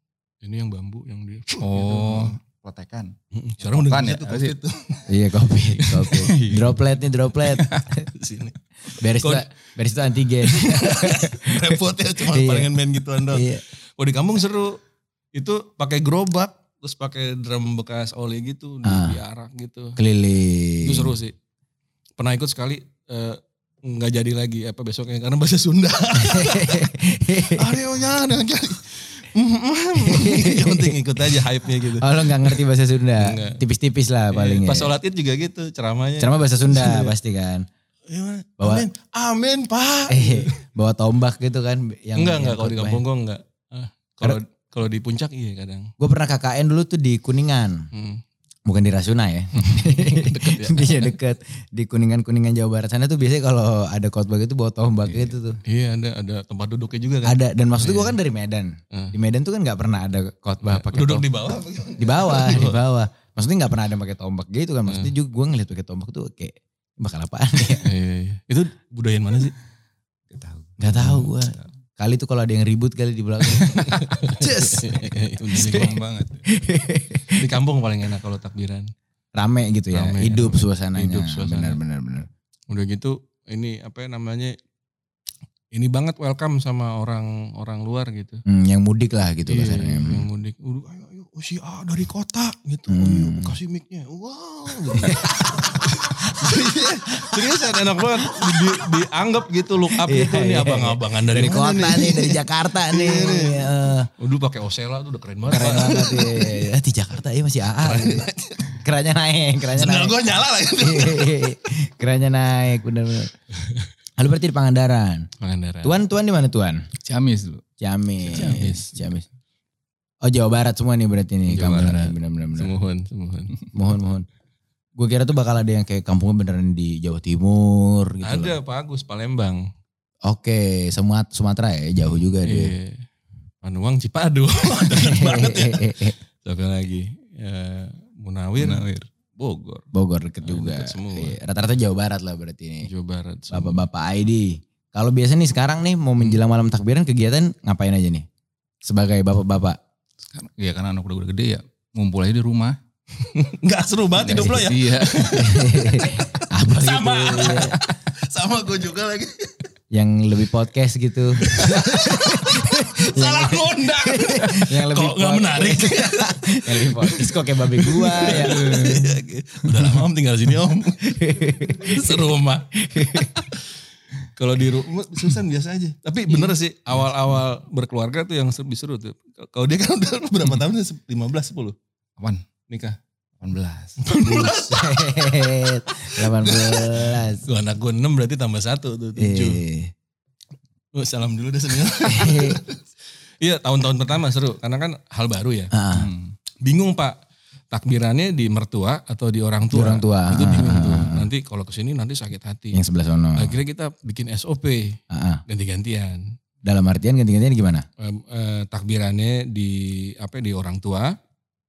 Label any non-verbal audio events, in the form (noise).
ini yang bambu yang di. Oh, protekan. Mm-mm. (laughs) Sekarang udah Apaan nggak ya? tuh Apa covid sih? tuh (laughs) Iya kopi, kopi. Droplet nih droplet. di sini. Barista, barista (laughs) antigen. Repot ya cuma Iya. palingan main gituan doang. iya. Kalau di kampung seru. Itu pakai gerobak, terus pakai drum bekas oli gitu, di- Ah. diarak gitu. Keliling. (laughs) Itu seru sih. Pernah ikut sekali eh, nggak jadi lagi apa besoknya karena bahasa (laughs) Sunda. Ayo jangan jangan. Yang penting ikut aja hype-nya gitu. oh lo gak ngerti bahasa Sunda. Enggak. Tipis-tipis lah paling Iya, Pas ya. sholat id juga gitu ceramahnya. Ceramah bahasa (laughs) Sunda pasti kan. Gimana? Bawa- Amin, amin pak. Eh, bawa tombak gitu kan. Yang enggak enggak kalau di kampung gue enggak. Ah, Kalau kalau di puncak iya kadang. Gue pernah KKN dulu tuh di Kuningan. (laughs) Hmm. Bukan di Rasuna (laughs) ya. Iya. Deket ya. Iya deket. Di Kuningan-Kuningan Jawa Barat sana tuh biasanya kalau ada khotbah gitu bawa tombak gitu tuh. Iya ada ada tempat duduknya juga kan. Ada dan maksudnya gue kan dari Medan. Hmm. Di Medan tuh kan nggak pernah ada khotbah pakai tombak. Duduk di bawah. apa gimana? Di (laughs) bawah, di bawah. Maksudnya nggak pernah ada yang pakai tombak gitu kan. Hmm. Maksudnya juga gue ngeliat pakai tombak tuh kayak bakal apaan ya. Iya, iya. Itu budaya yang mana sih? Gak tahu. Gak tahu gue. Hmm. Kali tuh kalau ada yang ribut kali di (laughs) belakang. Yes. Iya, Bingung banget. di kampung paling enak kalau takbiran. Rame gitu ya. Rame, hidup rame. suasananya. Hidup suasana. Benar, benar, benar. Udah gitu ini apa namanya? Ini banget welcome sama orang orang luar gitu. Hmm, yang mudik lah gitu Iya, kasarnya. yang mudik. Udah, ayo, ayo, oh, si A dari kota gitu. Hmm. Ayo, kasih mic-nya. (laughs) Wow. Seriusan enak banget. Di- dianggap gitu look up Iya, gitu nih iya. abang-abangan dari, Dari mana kota nih, dari Jakarta Iya, nih. Eh, nih? Dulu pakai Osela tuh udah keren banget. keren Pak. banget ya. Eh, Di Jakarta ya masih AA. gitu. (laughs) Kerannya naik, kerannya naik. Iya, Sendal gue nyala lah gitu. kerannya naik, benar-benar. Lalu berarti di Pangandaran. Pangandaran. Tuan, tuan di mana tuan? Ciamis dulu. Ciamis. Ciamis. Ciamis. Oh Jawa Barat semua nih berarti nih. Jawa kampungnya. Barat. Benar-benar. benar. Semuhun, semuhun. Mohon, mohon. Gue kira tuh bakal ada yang kayak kampungnya beneran di Jawa Timur gitu. loh. Ada Pak Agus Palembang. Oke, Sumat- Sumatera ya jauh juga dia. Iya. Panuang Cipadu. (laughs) Deket banget ya. Siapa lagi? Eh, Munawir. Munawir. Bogor. (laughs) Bogor deket juga. Deket semua. Iya, Rata-rata Jawa Barat lah berarti nih. Iya. Jawa Barat. semua. Bapak-bapak ID. Kalau biasa nih sekarang nih mau menjelang malam takbiran kegiatan ngapain aja nih? Sebagai bapak-bapak. (laughs) Sekarang- Iya, Ya karena anak udah, udah gede ya. Ngumpul aja di rumah. Gak seru banget hidup lo ya. Iya. Apa gitu, Sama. iya. Sama gue juga lagi. Yang lebih podcast gitu. (laughs) Iya. Salah ngundang. yang lebih Kok nggak pod- menarik? yang lebih podcast kok kayak babi gua ya. (laughs) Iya, gitu. Udah lama om tinggal sini (laughs) om. Seru mah. (laughs) Kalau di rumah Susan biasa aja. Tapi bener sih awal-awal berkeluarga tuh yang lebih seru tuh. Kalau dia kan udah berapa tahun? 15, 10 Apaan? nikah. (laughs) 18. Nah. 18. Gua anak gue 6 berarti tambah 1 tuh 7. Eh. Oh, salam dulu deh sebenarnya. (laughs) Iya tahun-tahun pertama seru. Karena kan hal baru ya. Ah, Hmm. bingung pak takbirannya di mertua atau di orang tua Di orang tua. itu bingung Ah, tuh ah, nanti kalau kesini nanti sakit hati yang sebelah sono. akhirnya kita bikin SOP Ah, ah. ganti-gantian Dalam artian ganti-gantian gimana? Em, eh, takbirannya di apa ya, di orang tua